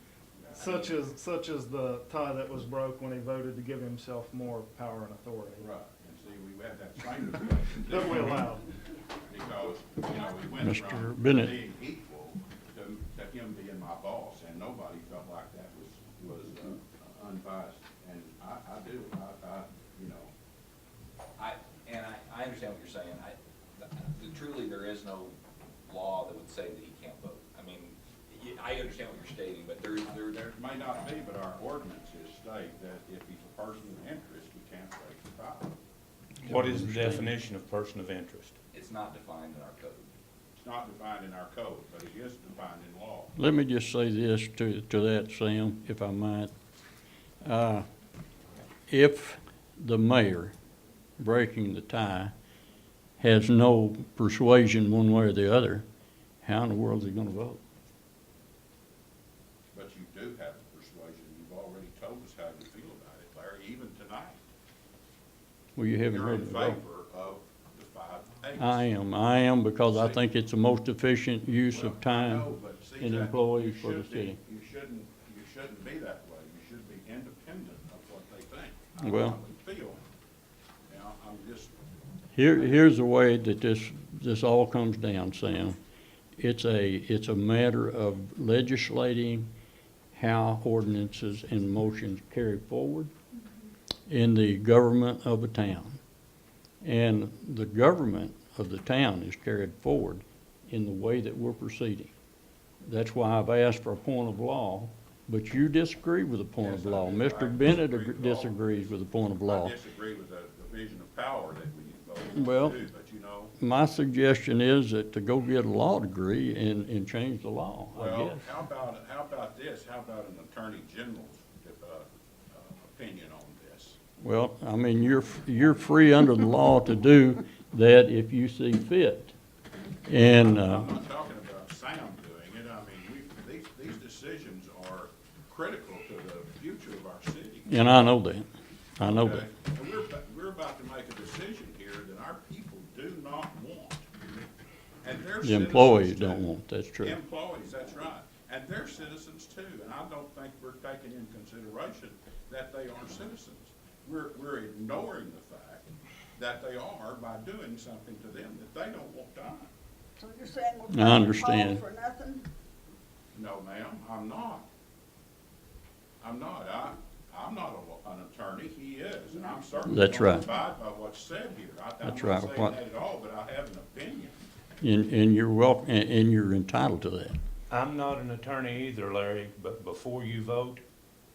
Such as, such as the tie that was broke when he voted to give himself more power and authority Right, and see, we had that same discussion. that we allowed. Because, you know, we went from Mr. Bennett. being equal to, to him being my boss, and nobody felt like that was, was uh, unbiased. And I, I do, I, I, you know, I, and I, I understand what you're saying, I, th- truly, there is no law that would say that he can't vote. I mean, y- I understand what you're stating, but there, there, there, there may not be, but our ordinances state that if he's a person of interest, we can't raise the five. What is the definition of person of interest? it's not defined in our code. It's not defined in our code, but it is defined in law. Let me just say this to, to that, Sam, if I might. Uh, If the mayor, breaking the tie, has no persuasion one way or the other, how in the world is he gonna vote? But you do have the persuasion, you've already told us how you feel about it, Larry, even tonight. Well, you haven't You're in heard the vote. favor of the five eights. I am, I am, because I think it's the most efficient use Well, of I time know, but see, and that- employees you for the should be- city. You shouldn't, you shouldn't be that way, you should be independent of what they think. I Well- would Feel. Now, I'm just, Here, here's the way that this, this all comes down, Sam. It's a, it's a matter of legislating how ordinances and motions carry forward in the government of a town. And the government of the town is carried forward in the way that we're proceeding. That's why I've asked for a point of law, but you disagree with the point Yes, of I law. do. I Mr. disagree Bennett ag- with law. disagrees with the point of law. I disagree with the division of power that we voted Well- on too, but you know, My suggestion is that to go get a law degree and, and change the law, I well, guess. how about, how about this, how about an attorney general's, uh, uh, opinion on this? Well, I mean, you're, f- you're free under the law to do that if you see fit. And, uh, I'm not talking about Sam doing it, I mean, we, these, these decisions are critical to the future of our city. and I know that. I know Okay? that. And we're, about- we're about to make a decision here that our people do not want. And their The citizens employees too. don't want, that's true. Employees, that's right, and their citizens too, and I don't think we're taking in consideration that they are citizens. We're, we're ignoring the fact that they are by doing something to them that they don't want done. So you're saying we're I paying Paul understand. for nothing? No, ma'am, I'm not. I'm not. I, I'm not a wa- an attorney. He is, and I'm certainly That's gonna right. abide by what's said here. I, I'm not That's right. saying What- that at all, but I have an opinion. And, and you're wel, and, and you're entitled to that. I'm not an attorney either, Larry, but before you vote,